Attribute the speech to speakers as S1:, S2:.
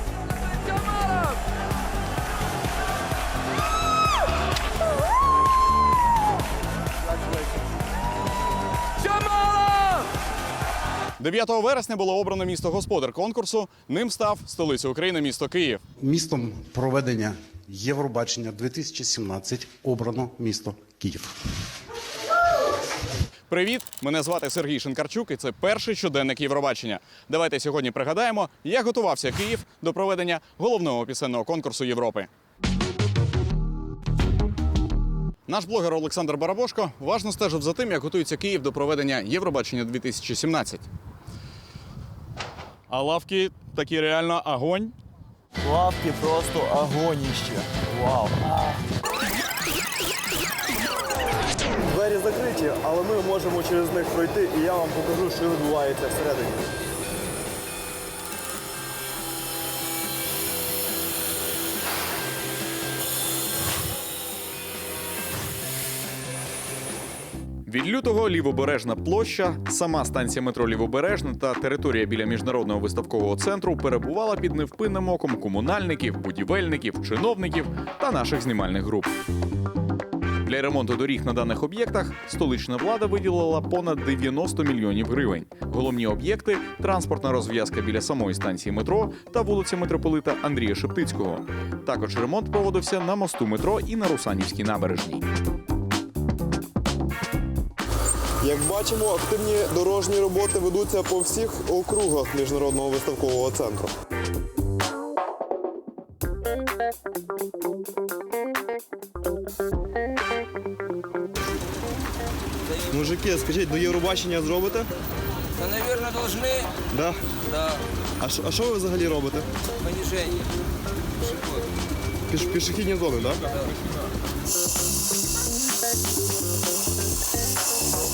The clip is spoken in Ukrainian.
S1: Джамала!
S2: 9 вересня було обрано місто господар конкурсу. Ним став столиця України, місто Київ.
S3: Містом проведення Євробачення 2017 обрано місто Київ.
S2: Привіт! Мене звати Сергій Шинкарчук, і це перший щоденник Євробачення. Давайте сьогодні пригадаємо, як готувався Київ до проведення головного пісенного конкурсу Європи. Наш блогер Олександр Барабошко уважно стежив за тим, як готується Київ до проведення Євробачення 2017. А лавки такі реально огонь.
S1: Лавки просто огоніще. Вау. Двері закриті, але ми можемо через них пройти, і я вам покажу, що відбувається всередині.
S2: Від лютого лівобережна площа, сама станція метро Лівобережна та територія біля міжнародного виставкового центру перебувала під невпинним оком комунальників, будівельників, чиновників та наших знімальних груп. Для ремонту доріг на даних об'єктах столична влада виділила понад 90 мільйонів гривень. Головні об'єкти транспортна розв'язка біля самої станції метро та вулиця митрополита Андрія Шептицького. Також ремонт проводився на мосту метро і на Русанівській набережній.
S1: Як бачимо, активні дорожні роботи ведуться по всіх округах міжнародного виставкового центру. Мужики, скажіть, до Євробачення зробите?
S4: Да, наверное, должны.
S1: Да.
S4: Да,
S1: А що, а що ви взагалі робите? Піш, пішохідні зони, так? Да?
S5: за